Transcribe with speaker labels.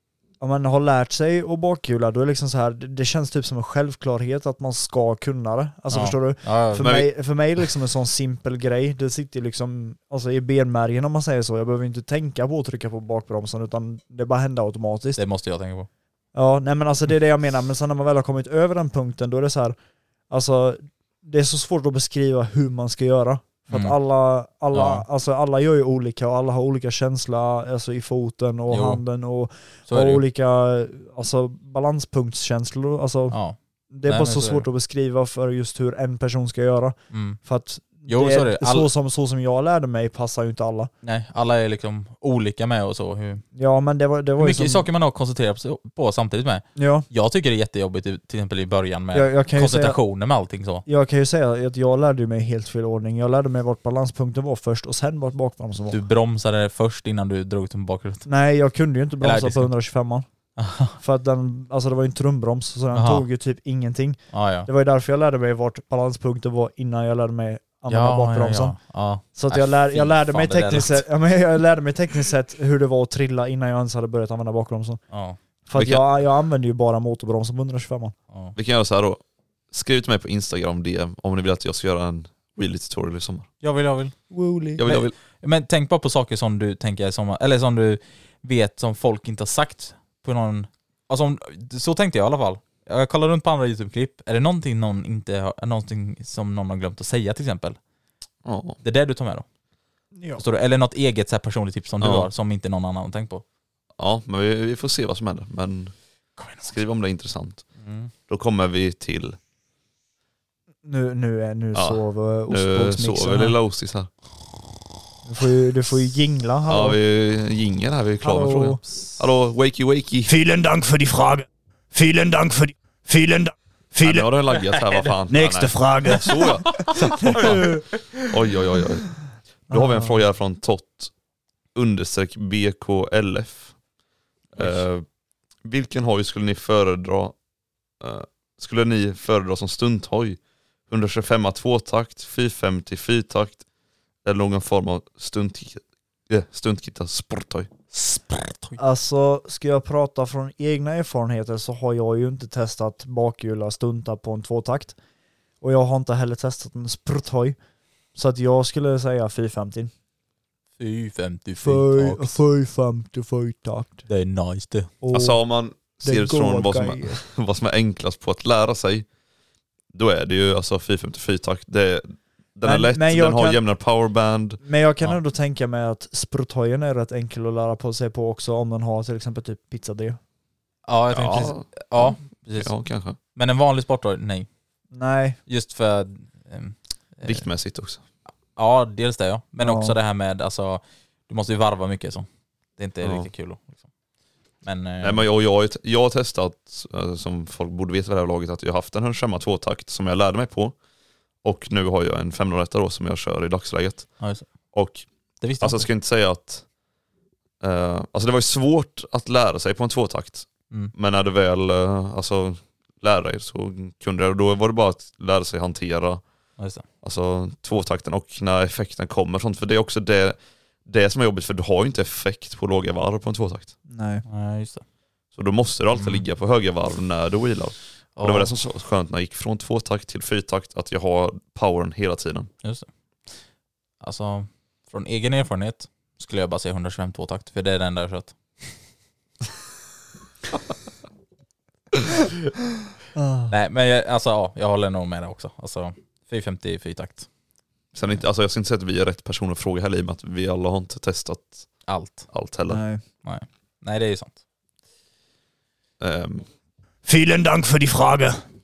Speaker 1: om man har lärt sig att bakhjula, då är det liksom så här, det, det känns typ som en självklarhet att man ska kunna det. Alltså
Speaker 2: ja.
Speaker 1: förstår du?
Speaker 2: Ja,
Speaker 1: För
Speaker 3: Men vi-
Speaker 1: mig, för mig är det liksom en sån simpel grej, det sitter ju liksom alltså i benmärgen om man säger så. Jag behöver inte tänka på att trycka på bakbromsen utan det bara händer automatiskt.
Speaker 2: det måste jag tänka på.
Speaker 1: Ja, nej men alltså det är det jag menar. Men sen när man väl har kommit över den punkten, då är det så här, alltså det är så svårt att beskriva hur man ska göra. För att
Speaker 2: Mm.
Speaker 1: alla, alla,
Speaker 2: Ja.
Speaker 1: alltså alla gör ju olika och alla har olika känsla alltså i foten och
Speaker 2: Jo,
Speaker 1: handen och,
Speaker 2: Så är
Speaker 1: och
Speaker 2: det ju.
Speaker 1: olika alltså, balanspunktskänslor. Alltså,
Speaker 2: Ja.
Speaker 1: Det är
Speaker 2: Nej,
Speaker 1: bara
Speaker 2: men
Speaker 1: så
Speaker 2: så är
Speaker 1: svårt att beskriva för just hur en person ska göra.
Speaker 2: Mm.
Speaker 1: För att
Speaker 2: Jo,
Speaker 1: det,
Speaker 2: så är det. All-
Speaker 1: så, som, så som jag lärde mig passar ju inte alla.
Speaker 2: Nej, alla är liksom olika med och så. Hur,
Speaker 1: Ja men det var, det
Speaker 2: hur
Speaker 1: var ju
Speaker 2: mycket
Speaker 1: som,
Speaker 2: saker man har koncentrerat på, på samtidigt med.
Speaker 1: ja,
Speaker 2: Jag tycker det är jättejobbigt i- till exempel i början med
Speaker 1: jag, jag kan ju säga,
Speaker 2: koncentrationen med allting så.
Speaker 1: Jag kan ju säga att jag lärde mig helt fel ordning. Jag lärde mig vart balanspunkten var först och sen vart bakbromsen var.
Speaker 2: Du bromsade först innan du drog till bakrutan.
Speaker 1: Nej, jag kunde ju inte
Speaker 2: Eller,
Speaker 1: bromsa
Speaker 2: det
Speaker 1: på
Speaker 2: ska-
Speaker 1: 125 För att den, alltså det var ju en trumbroms, så den
Speaker 2: Aha.
Speaker 1: tog ju typ ingenting.
Speaker 2: Ja, ja.
Speaker 1: Det var ju därför jag lärde mig vart balanspunkten var innan jag lärde mig använda bakbromsen.
Speaker 2: Ja, ja.
Speaker 1: Så att
Speaker 2: Nej,
Speaker 1: jag, lär, jag,
Speaker 2: fy
Speaker 1: lärde
Speaker 2: fan,
Speaker 1: mig
Speaker 2: det där
Speaker 1: tekniskt
Speaker 2: lät-
Speaker 1: sett, ja, men jag lärde mig tekniskt sett hur det var att trilla innan jag ens hade börjat använda bakbromsen.
Speaker 2: ja,
Speaker 1: För att
Speaker 3: Vilka-
Speaker 1: jag, jag använde ju bara motorbroms på 125
Speaker 2: ja.
Speaker 3: Vi kan göra så här då, skriv till mig på Instagram DM om ni vill att jag ska göra en wheelie tutorial i sommar.
Speaker 2: Jag vill, jag vill.
Speaker 1: Wooly.
Speaker 3: Jag vill, jag vill.
Speaker 2: Men tänk bara på saker som du tänker som, eller som du vet som folk inte har sagt på någon... Alltså, om- så tänkte jag i alla fall. Jag kollar runt på andra YouTube-klipp. Är det någonting, någon inte har, någonting som någon har glömt att säga till exempel?
Speaker 3: Ja.
Speaker 2: Det är det du tar med då?
Speaker 1: Ja.
Speaker 2: Förstår du? Eller något eget så här, personligt tips som du
Speaker 3: Ja.
Speaker 2: har som inte någon annan har tänkt på?
Speaker 3: Ja, men vi, vi får se vad som händer. Men skriv om det är intressant.
Speaker 2: Mm.
Speaker 3: Då kommer vi till,
Speaker 1: Nu, nu, är- nu
Speaker 3: Ja.
Speaker 1: sover
Speaker 3: nu sover
Speaker 1: ostbågsmixen.
Speaker 3: lilla Ostis här.
Speaker 1: Du får ju, du får ju jingla.
Speaker 3: Ja,
Speaker 1: hallå.
Speaker 3: vi jingel här, vi är klara med
Speaker 1: Hallå.
Speaker 3: frågan. Hallå, wakey wakey.
Speaker 4: Vielen Dank für die Frage. Vielen Dank för die... Vielen Dank...
Speaker 3: Ja, nu
Speaker 4: Vielen...
Speaker 3: har det laggat här, vad fan.
Speaker 4: Nächste
Speaker 3: Ja,
Speaker 4: Frage.
Speaker 3: nej. Så ja. Oj, oj, oj. oj. Då har vi
Speaker 1: Ah.
Speaker 3: en fråga här från Tott understreck BKLF. Eh, vilken hoj skulle ni föredra eh, skulle ni föredra som stunthoj? 125 tvåtakt, 450 fyrtakt eller någon form av stuntkita, eh, stuntkita sporthoj?
Speaker 1: Alltså, ska jag prata från egna erfarenheter så har jag ju inte testat bakhjula stunta på en tvåtakt. Och jag har inte heller testat en spruthoj. Så att jag skulle säga 450.
Speaker 2: 450
Speaker 1: Fyr-
Speaker 2: fyrtakt.
Speaker 1: 450 fyrtakt.
Speaker 2: Det är nice det.
Speaker 1: Och
Speaker 3: Alltså om man
Speaker 1: det
Speaker 3: ser
Speaker 1: går
Speaker 3: utifrån vad som, är,
Speaker 1: grejer.
Speaker 3: vad som är enklast på att lära sig, då är det ju alltså 454 takt. Det, den är
Speaker 1: Men-
Speaker 3: lätt,
Speaker 1: men jag
Speaker 3: den har
Speaker 1: kan-
Speaker 3: jämnare powerband.
Speaker 1: Men jag kan
Speaker 2: Ja.
Speaker 1: ändå tänka mig att sprutthojen är rätt enkel att lära på sig på också om den har till exempel typ pizzadeg.
Speaker 2: Ja, jag tänkte precis.
Speaker 3: Ja,
Speaker 2: Ja, precis.
Speaker 3: ja, kanske.
Speaker 1: Eh.
Speaker 2: Men en vanlig sportdoj, nej.
Speaker 1: Nej,
Speaker 2: Just för... ehm, eh,
Speaker 3: Viktmässigt också.
Speaker 2: Ja, dels det ja. Men
Speaker 1: Ja.
Speaker 2: också det här med, alltså, du måste ju varva mycket så. Det är inte
Speaker 3: Ja.
Speaker 2: riktigt kul. att, Liksom. Men, eh,
Speaker 3: Nej, men jag, jag, har ju- jag har testat, eh, som folk borde veta vid det här laget, att jag har haft en Hörnshemma tvåtakt som jag lärde mig på. Och nu har jag en 501 då som jag kör i dagsläget.
Speaker 2: ja, just det.
Speaker 3: Och
Speaker 2: det visste
Speaker 3: alltså, jag
Speaker 2: jag inte.
Speaker 3: ska inte säga att... Eh, alltså det var ju svårt att lära sig på en tvåtakt.
Speaker 2: Mm.
Speaker 3: Men när du väl eh, alltså, lärde dig så kunde jag, då var det bara att lära sig hantera
Speaker 2: Ja, just det.
Speaker 3: alltså, tvåtakten och när effekten kommer. och Sånt. För det är också det, det som är jobbigt, för du har ju inte effekt på låga varv på en tvåtakt.
Speaker 1: nej.
Speaker 2: Ja, just det.
Speaker 3: Så då måste du alltid
Speaker 2: Mm.
Speaker 3: ligga på höga varv när du wheelar. Och det var det som var så skönt när jag gick från tvåtakt till fyrtakt, att jag har powern hela tiden.
Speaker 2: Alltså, från egen erfarenhet skulle jag bara säga 125 tvåtakt, för det är den där jag kört.
Speaker 1: Ah.
Speaker 2: Nej, men jag, alltså, ja, jag håller nog med det också. Alltså, 450 fyrtakt.
Speaker 3: Sen inte, alltså jag ska inte säga att vi är rätt person att fråga heller i och med att vi alla har inte testat
Speaker 2: Allt.
Speaker 3: allt heller.
Speaker 1: nej.
Speaker 2: Nej, det är ju sant.
Speaker 3: Ehm,
Speaker 4: Vielen Dank für die Frage.